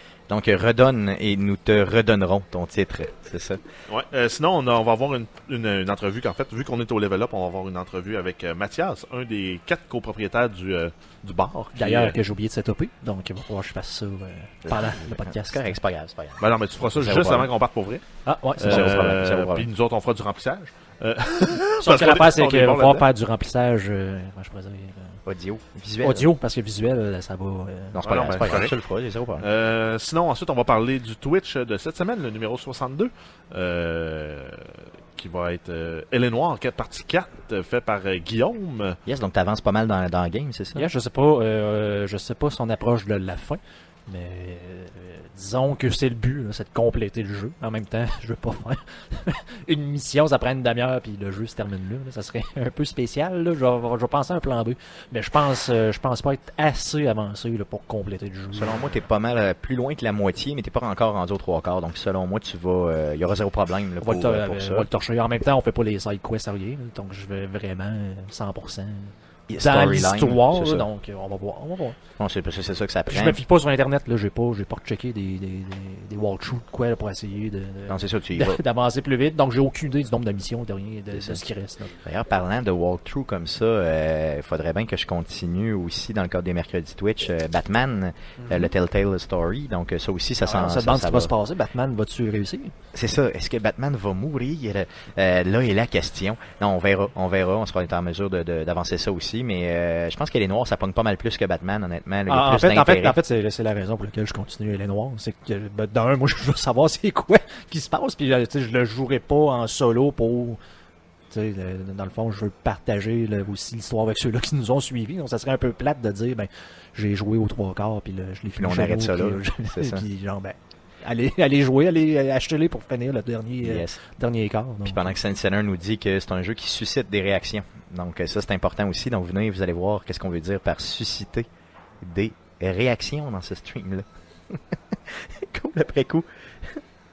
Donc, euh, redonne et nous te redonnerons ton titre, c'est ça? Ouais. euh, sinon, on, a- on va avoir une, une- une entrevue qu'en fait, vu qu'on est au level up, on va avoir une entrevue avec euh, Mathias, un des quatre copropriétaires du, euh, du bar. qui, euh, D'ailleurs, que j'ai oublié de s'étoper, donc il va falloir que je fasse ça euh, pendant le podcast. C'est correct, c'est pas grave, c'est pas grave. ben non, mais tu feras ça Zéro juste problème. avant qu'on parte pour vrai. Ah, ouais, c'est Euh, bon. zéro problème, zéro problème. Puis nous autres, on fera du remplissage. Euh, Sauf que qu'on est- l'affaire, c'est on est qu'il bon va falloir là-dedans. faire du remplissage, euh, comment je pourrais dire, euh, Audio, visuel. audio, parce que visuel, ça va. euh, Non, c'est Ah pas non, grave, ben, c'est pas grave. correct. Je le ferai, j'ai zéro problème. Euh, sinon, ensuite, on va parler du Twitch de cette semaine, le numéro 62, euh, qui va être euh, Elle est Noire, qui est partie 4, euh, fait par euh, Guillaume. Yes, donc t'avances pas mal dans, dans le game, c'est ça? Yeah, je sais pas, euh, je sais pas son approche de la fin, mais euh, disons que c'est le but, là, c'est de compléter le jeu. En même temps, je veux pas faire une mission, ça prend une demi-heure puis le jeu se termine là. là. ça serait un peu spécial. Là. Je, vais, je vais penser à un plan B, mais je pense, euh, je pense pas être assez avancé là, pour compléter le jeu. Selon moi, t'es pas mal euh, plus loin que la moitié, mais t'es pas encore rendu aux trois quarts. Donc, selon moi, tu vas, euh, il y aura zéro problème là, on va, pour, le, tor- euh, pour euh, ça. on va le torcher. En même temps, on fait pas les side quests à rien, là, donc je vais vraiment euh, 100% dans Storyline, l'histoire. c'est ça. là, Donc euh, on va voir, on va voir. Non, c'est c'est- c'est ça que ça Puis je prend. me fie pas sur internet là, j'ai pas, j'ai pas checké des des, des, des walkthroughs de quoi là, pour essayer de, de- Non, c'est ça, tu y d'a- vas. d'avancer plus vite. Donc j'ai aucune idée du nombre de missions, de rien, de, C'est de ça. ce qui reste. là. D'ailleurs, parlant de walkthrough comme ça, euh, il faudrait bien que je continue aussi dans le cadre des mercredis Twitch, euh, Batman, Mhm. euh, le Telltale Story. Donc, euh, ça aussi, ça Alors, on s'en se ça- Ah, demande ce ça qui va. va se passer. Batman va-tu réussir C'est ça. Est-ce que Batman va mourir Euh, Là est la question. Non, on verra, on verra. On sera en mesure de- de- d'avancer ça aussi. Mais euh, je pense que les noirs, ça pogne pas mal plus que Batman, honnêtement. là. Il y a Ah, en, plus fait, en fait, d'intérêt. en fait, c'est c'est la raison pour laquelle je continue les noirs. C'est que ben, d'un, moi je veux savoir c'est quoi qui se passe. Puis euh, tu sais, je le jouerai pas en solo pour. tu sais, le- dans le fond, je veux partager là, aussi l'histoire avec ceux-là qui nous ont suivis. Donc, ça serait un peu plate de dire, ben, j'ai joué aux trois quarts, puis là, je l'ai fini. on chez arrête nous, ça puis, là. euh, je- C'est ça. puis genre, ben, allez, allez jouer, allez euh, achetez-les pour finir le dernier, euh, Yes. dernier quart. donc. Puis pendant que Saint Sinner nous dit que c'est un jeu qui suscite des réactions. Donc euh, ça c'est important aussi. Donc venez, vous allez voir qu'est-ce qu'on veut dire par susciter des réactions dans ce stream là. cool après coup.